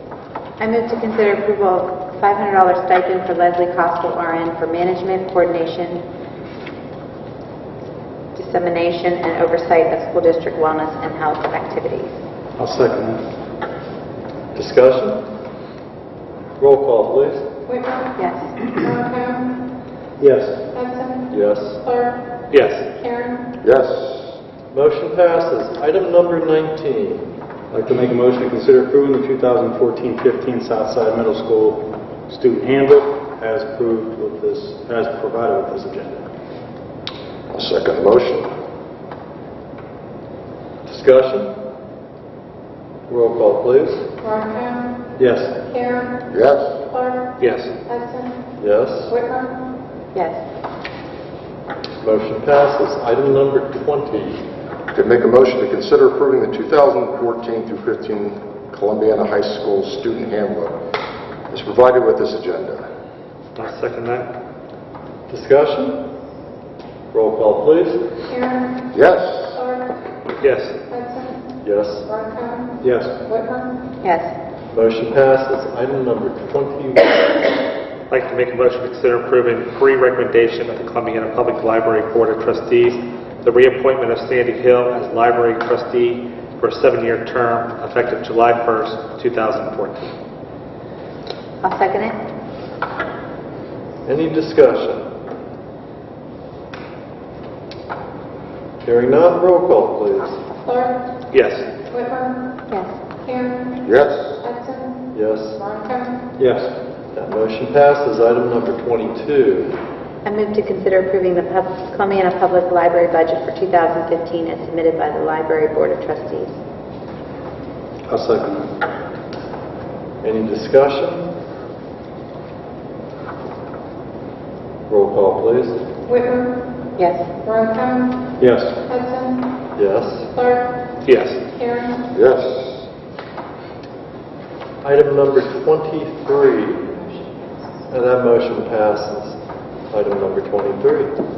I move to consider approval of $500 stipend for Leslie Costello RN for management, coordination, dissemination, and oversight of school district wellness and health activities. I'll second that. Discussion? Roll call, Whitmer, Yes. Martin, Yes. Hudson, please. Yes. Clark, Yes. Karen, Yes. Motion passes. Item number 19. I'd like to make a motion to consider approving the 2014-15 Southside Middle School student handbook as approved with this, as provided with this agenda. I'll second motion. Discussion? Roll call, please. Martin, Yes. Karen, Yes. Clark, Yes. Hudson, Yes. Whitmer, Yes. Motion passes. Item number 20. To make a motion to consider approving the 2014 through 15 Columbiana High School student handbook as provided with this agenda. I'll second that. Discussion? Roll call, please. Karen, Yes. Clark, Yes. Hudson, Yes. Martin, Yes. Whitmer, Yes. Motion passes. Item number 21. I'd like to make a motion to consider approving pre-recommendation of the Columbiana Public Library Board of Trustees, the reappointment of Sandy Hill as library trustee for a seven-year term effective July 1st, 2014. I'll second it. Any discussion? Hearing none, roll call, please. Clark, Yes. Whitmer, Yes. Karen, Yes. Hudson, Yes. Martin, Yes. That motion passes. Item number 22. I move to consider approving the Pub- Columbiana Public Library budget for 2015 as submitted by the Library Board of Trustees. I'll second that. Any discussion? Roll call, please. Whitmer, Yes. Martin, Yes. Hudson, Yes. Clark, Yes. Karen, Yes. Item number 23. And that motion passes. Item number 23.